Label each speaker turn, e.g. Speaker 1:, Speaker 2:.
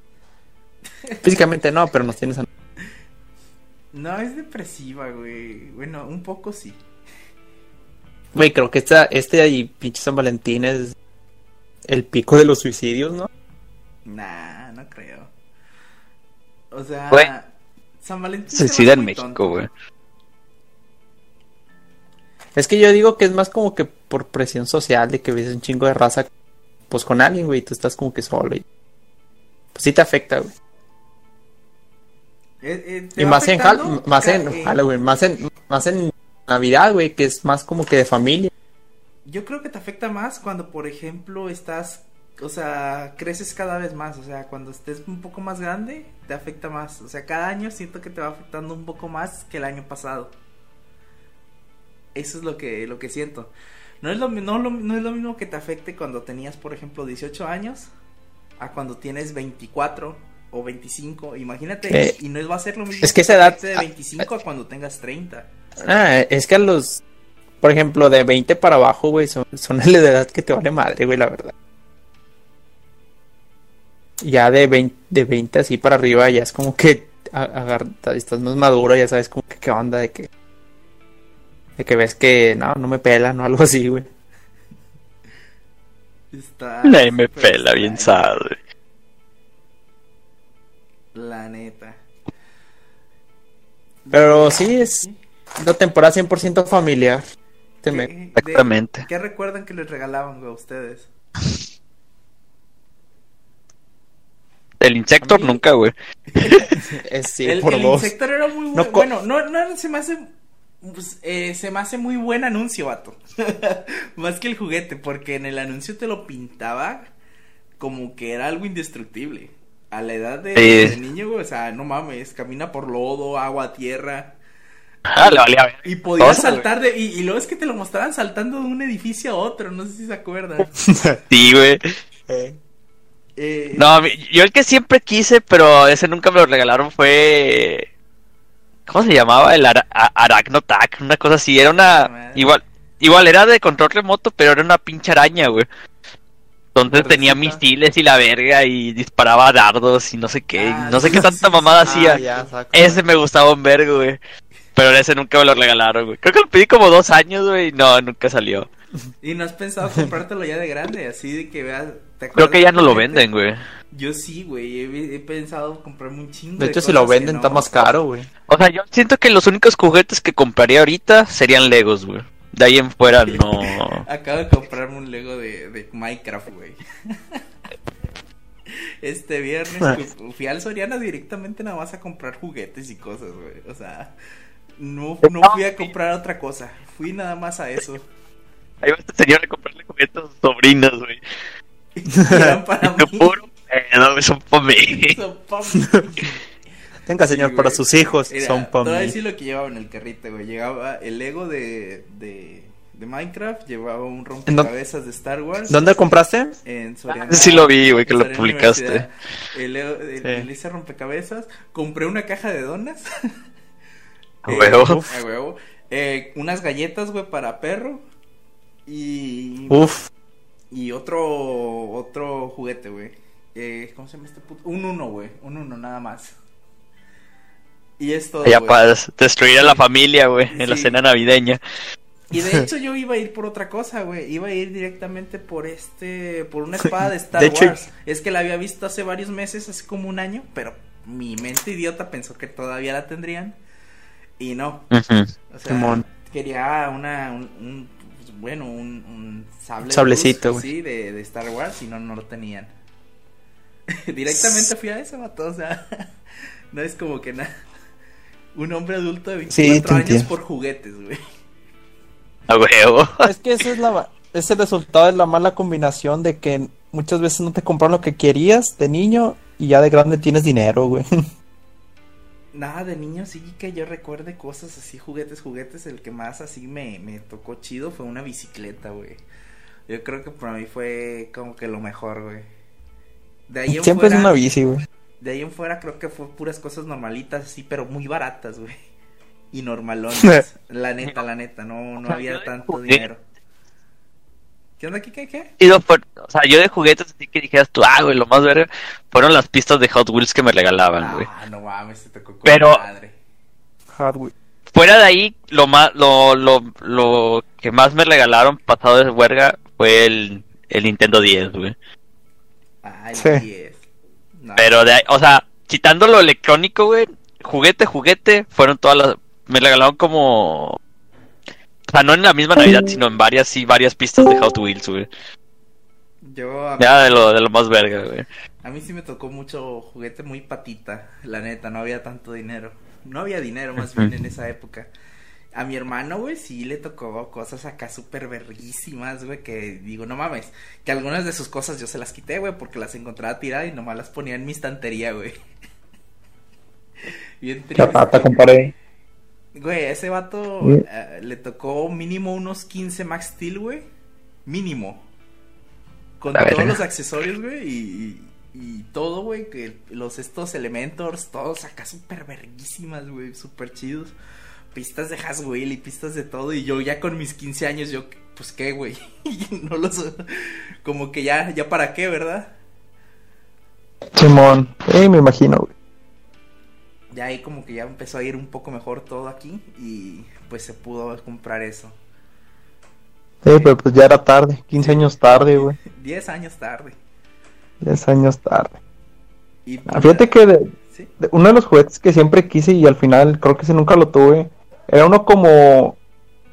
Speaker 1: Físicamente no, pero nos tienes a
Speaker 2: no es depresiva, güey. Bueno, un poco sí.
Speaker 1: Güey, creo que esta, este ahí, pinche San Valentín es el pico de los suicidios, ¿no?
Speaker 2: Nah, no creo. O sea,
Speaker 3: Güey.
Speaker 2: San Valentín
Speaker 3: Suicida en. México, güey.
Speaker 1: Es que yo digo que es más como que por presión social de que ves un chingo de raza pues con alguien, güey, y tú estás como que solo y pues sí te afecta, güey.
Speaker 2: Eh, eh, ¿te
Speaker 1: Y más en, Hal-
Speaker 2: afectando?
Speaker 1: más en
Speaker 2: eh,
Speaker 1: Halloween, más en más en Navidad, güey, que es más como que de familia.
Speaker 2: Yo creo que te afecta más cuando, por ejemplo, estás, o sea, creces cada vez más, o sea, cuando estés un poco más grande, te afecta más, o sea, cada año siento que te va afectando un poco más que el año pasado. Eso es lo que, lo que siento. No es lo, no, lo- no es lo mismo que te afecte cuando tenías, por ejemplo, 18 años, a cuando tienes 24 o 25, imagínate,
Speaker 1: Eh,
Speaker 2: y no va a ser lo mismo
Speaker 1: es que esa edad-
Speaker 2: de 25 a cuando tengas 30.
Speaker 1: Ah, es que a los por ejemplo, de 20 para abajo, güey, son, son de edad que te vale madre, güey, la verdad. Ya de 20, de 20 así para arriba, ya es como que estás más maduro, ya sabes como que qué onda de que de que ves que no, no me pelan o algo así, güey.
Speaker 2: Está
Speaker 3: Nadie me pela, bien sabe.
Speaker 2: La neta.
Speaker 1: Pero sí es una temporada 100% familiar.
Speaker 2: ¿Qué- de-
Speaker 3: Exactamente.
Speaker 2: ¿Qué recuerdan que les regalaban, güey, a ustedes?
Speaker 3: El insecto
Speaker 2: A mí-
Speaker 3: nunca, güey.
Speaker 1: es sí,
Speaker 2: el
Speaker 1: por
Speaker 2: el
Speaker 1: dos.
Speaker 2: Insector era muy
Speaker 1: No
Speaker 2: bueno.
Speaker 1: co-
Speaker 2: bueno, no, no se me hace. pues, eh, se me hace muy buen anuncio, vato. Más que el juguete, porque en el anuncio te lo pintaba como que era algo indestructible. A la edad de,
Speaker 3: Sí.
Speaker 2: de niño, güey, o sea, no mames, camina por lodo, agua, tierra.
Speaker 3: Ah, le valía ver.
Speaker 2: Y podías saltar de. Y, y luego es que te lo mostraban saltando de un edificio a otro, no sé si se acuerdan.
Speaker 3: Sí, güey.
Speaker 2: Eh,
Speaker 3: No, a mí- yo el que siempre quise, pero ese nunca me lo regalaron fue... ¿Cómo se llamaba? El ara Aracnotac, una cosa así. Era una...
Speaker 2: Madre.
Speaker 3: Igual, igual era de control remoto, pero era una pinche araña, güey. Entonces tenía misiles y la verga y disparaba dardos y no sé qué.
Speaker 2: Ah,
Speaker 3: no sé qué
Speaker 2: sí,
Speaker 3: tanta mamada
Speaker 2: sí.
Speaker 3: hacía.
Speaker 1: Ah, ya, saco.
Speaker 3: Ese me gustaba un vergo, güey. Pero ese nunca me lo regalaron, güey. Creo que lo pedí como dos años, güey. y No, nunca salió.
Speaker 2: ¿Y no has pensado comprártelo ya de grande? Así de que veas. ¿Te
Speaker 3: Creo que ya no lo venden, güey.
Speaker 2: Yo sí, güey. He, he pensado comprarme un chingo.
Speaker 1: De hecho, si
Speaker 2: cosas
Speaker 1: lo venden
Speaker 2: no.
Speaker 1: está más caro, güey.
Speaker 3: O sea, yo siento que los únicos juguetes que compraría ahorita serían Legos, güey. De ahí en fuera no.
Speaker 2: Acabo de comprarme un Lego de, de Minecraft, güey. Este viernes
Speaker 1: Ah.
Speaker 2: fui- fui al Soriana directamente nada más a comprar juguetes y cosas, güey. O sea, no, no fui a comprar otra cosa. Fui nada más a eso.
Speaker 3: Ahí va este señor a comprarle juguetes a sus sobrinos, güey.
Speaker 2: Eran para
Speaker 3: Qué
Speaker 2: mí.
Speaker 3: son pa' mí.
Speaker 2: Son pa' mí.
Speaker 1: Tenga, señor,
Speaker 2: Sí,
Speaker 1: para sus hijos.
Speaker 2: Mira,
Speaker 1: son
Speaker 2: te
Speaker 1: para
Speaker 2: voy a
Speaker 1: mí.
Speaker 2: decir lo que llevaba en el carrito, güey. Llegaba el Lego de, de, de Minecraft, llevaba un rompecabezas de Star Wars.
Speaker 1: ¿Dónde compraste?
Speaker 2: En Soriana.
Speaker 3: Sí lo vi, güey, que lo publicaste.
Speaker 2: El,
Speaker 1: Sí.
Speaker 2: el rompecabezas. Compré una caja de donas.
Speaker 3: A huevo.
Speaker 2: A huevo. Eh, unas galletas, güey, para perro. Y.
Speaker 1: Uf.
Speaker 2: Y otro. Otro juguete, güey. Eh, ¿Cómo se llama este puto? Un uno, güey. Un uno, nada más. Y es todo.
Speaker 3: Ya para destruir a la familia, güey, en la cena navideña.
Speaker 2: Y de hecho yo iba a ir por otra cosa, güey. Iba a ir directamente por este, por una espada de Star
Speaker 1: De hecho-
Speaker 2: Wars. Es que la había visto hace varios meses, hace como un año, pero mi mente idiota pensó que todavía la tendrían. Y no.
Speaker 3: Ujú.
Speaker 2: O sea,
Speaker 1: Simón.
Speaker 2: quería una, un, un, bueno, un, un sable de
Speaker 1: Sablecito,
Speaker 2: luz,
Speaker 1: güey.
Speaker 2: sí, de, de Star Wars y no, no lo tenían. Directamente fui a ese vato, o sea, no es como que nada. Un hombre adulto de
Speaker 1: Sí,
Speaker 2: 24
Speaker 1: te
Speaker 2: años
Speaker 1: entiendo.
Speaker 2: por juguetes, güey.
Speaker 3: A huevo.
Speaker 1: Es que ese es la es el resultado de la mala combinación de que muchas veces no te compraron lo que querías de niño y ya de grande tienes dinero, güey.
Speaker 2: Nada, de niño sí que yo recuerde cosas así, juguetes, juguetes. El que más así me, me tocó chido fue una bicicleta, güey. Yo creo que para mí fue como que lo mejor, güey. De ahí en
Speaker 1: Siempre es una bici, güey.
Speaker 2: de ahí en fuera creo que fue puras cosas normalitas, así, pero muy baratas, güey. Y normalones. la neta, la neta, no, no había tanto dinero. ¿Qué onda aquí? ¿Qué? ¿Qué?
Speaker 3: Ido por- o sea, yo de juguetes así que dijeras tú, ah, güey, lo más verga fueron las pistas de Hot Wheels que me regalaban, güey.
Speaker 2: Ah, no mames, te tocó con
Speaker 3: Pero-
Speaker 2: madre.
Speaker 1: Hot Wheels.
Speaker 3: Fuera de ahí, lo más, lo, lo, lo que más me regalaron pasado de huelga fue el, el Nintendo 10, güey.
Speaker 2: Ay,
Speaker 1: Sí.
Speaker 2: 10. No.
Speaker 3: Pero de ahí, o sea, quitando lo electrónico, güey, juguete, juguete, fueron todas las, me regalaron como, o sea, no en la misma Navidad, sino en varias, sí, varias pistas de Hot Wheels, güey.
Speaker 2: Yo a
Speaker 3: Ya de lo, de lo más verga, güey.
Speaker 2: A mí sí me tocó mucho juguete muy patita, la neta, no había tanto dinero. No había dinero más bien en esa época. A mi hermano, güey, sí le tocó cosas acá súper verguísimas, güey, que digo, no mames, que algunas de sus cosas yo se las quité, güey, porque las encontraba tiradas y nomás las ponía en mi estantería, güey. Bien triste.
Speaker 1: rata, compadre.
Speaker 2: Güey, ese vato
Speaker 1: Sí.
Speaker 2: eh, le tocó mínimo unos 15 Max Steel, güey. Mínimo. Con
Speaker 3: La
Speaker 2: todos
Speaker 3: verga.
Speaker 2: los accesorios, güey, y, y todo, güey, que los estos Elementors, todos acá súper verguísimas, güey, súper chidos. Pistas de Haswell y pistas de todo, y yo ya con mis 15 años, yo, pues qué, güey, no los, como que ya, ya para qué, ¿verdad?
Speaker 1: Simón. Eh, me imagino, güey.
Speaker 2: Ya ahí como que ya empezó a ir un poco mejor todo aquí, y pues se pudo comprar eso.
Speaker 1: Sí, pero pues ya era tarde. 15 años tarde, güey.
Speaker 2: 10 años tarde.
Speaker 1: 10 años tarde.
Speaker 2: Y
Speaker 1: Ah, Fíjate que de-
Speaker 2: Sí.
Speaker 1: de- uno de los juguetes que siempre quise y al final creo que ese nunca lo tuve, era uno como...